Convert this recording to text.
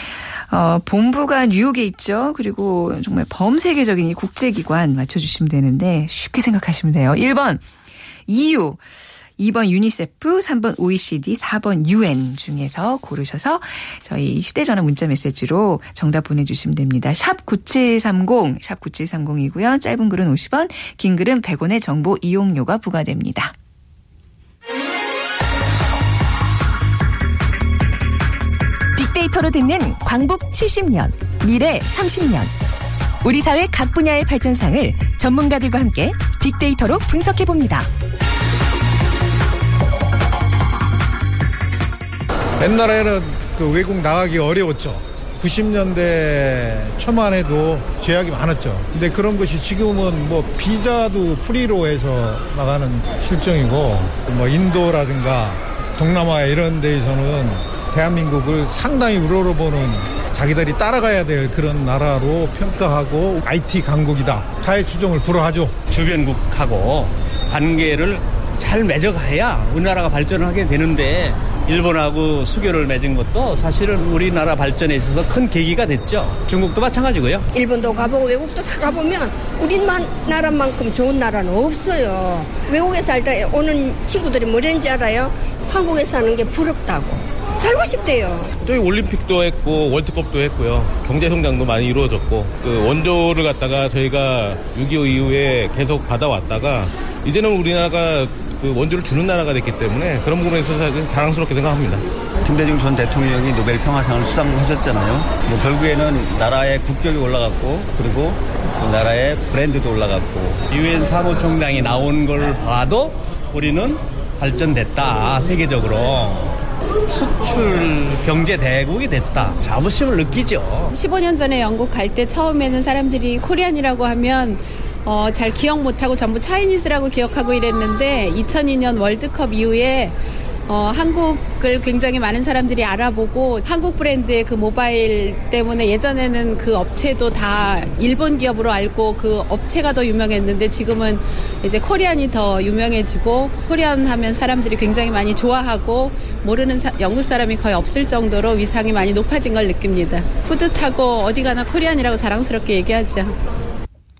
어, 본부가 뉴욕에 있죠. 그리고 정말 범세계적인 이 국제기관 맞춰주시면 되는데 쉽게 생각하시면 돼요. 1번 EU, 2번 유니세프, 3번 OECD, 4번 UN 중에서 고르셔서 저희 휴대전화 문자 메시지로 정답 보내주시면 됩니다. 샵 9730, 샵 9730이고요. 짧은 글은 50원, 긴 글은 100원의 정보 이용료가 부과됩니다. 빅데이터로 듣는 광복 70년, 미래 30년. 우리 사회 각 분야의 발전상을 전문가들과 함께 빅데이터로 분석해 봅니다. 옛날에는 그 외국 나가기 어려웠죠. 90년대 초만 해도 제약이 많았죠. 근데 그런 것이 지금은 뭐 비자도 프리로 해서 나가는 실정이고 뭐 인도라든가 동남아 이런 데에서는 대한민국을 상당히 우러러보는 자기들이 따라가야 될 그런 나라로 평가하고 IT 강국이다. 자해 추종을 불허하죠. 주변국하고 관계를 잘 맺어가야 우리나라가 발전을 하게 되는데 일본하고 수교를 맺은 것도 사실은 우리나라 발전에 있어서 큰 계기가 됐죠. 중국도 마찬가지고요. 일본도 가보고 외국도 다 가보면 우리나라만큼 좋은 나라는 없어요. 외국에 살다 오는 친구들이 뭐랬는지 알아요? 한국에 사는 게 부럽다고. 살고 싶대요. 저희 올림픽도 했고 월드컵도 했고요. 경제 성장도 많이 이루어졌고 그 원조를 갖다가 저희가 6.25 이후에 계속 받아왔다가 이제는 우리나라가 그 원조를 주는 나라가 됐기 때문에 그런 부분에 있어서 자랑스럽게 생각합니다. 김대중 전 대통령이 노벨 평화상을 수상하셨잖아요. 뭐 결국에는 나라의 국격이 올라갔고 그리고 나라의 브랜드도 올라갔고 유엔 사무총장이 나온 걸 봐도 우리는 발전됐다 세계적으로 수출 경제 대국이 됐다. 자부심을 느끼죠. 15년 전에 영국 갈 때 처음에는 사람들이 코리안이라고 하면 어, 잘 기억 못하고 전부 차이니스라고 기억하고 이랬는데 2002년 월드컵 이후에 어, 한국을 굉장히 많은 사람들이 알아보고 한국 브랜드의 그 모바일 때문에 예전에는 그 업체도 다 일본 기업으로 알고 그 업체가 더 유명했는데 지금은 이제 코리안이 더 유명해지고 코리안 하면 사람들이 굉장히 많이 좋아하고 모르는 사, 영국 사람이 거의 없을 정도로 위상이 많이 높아진 걸 느낍니다. 뿌듯하고 어디 가나 코리안이라고 자랑스럽게 얘기하죠.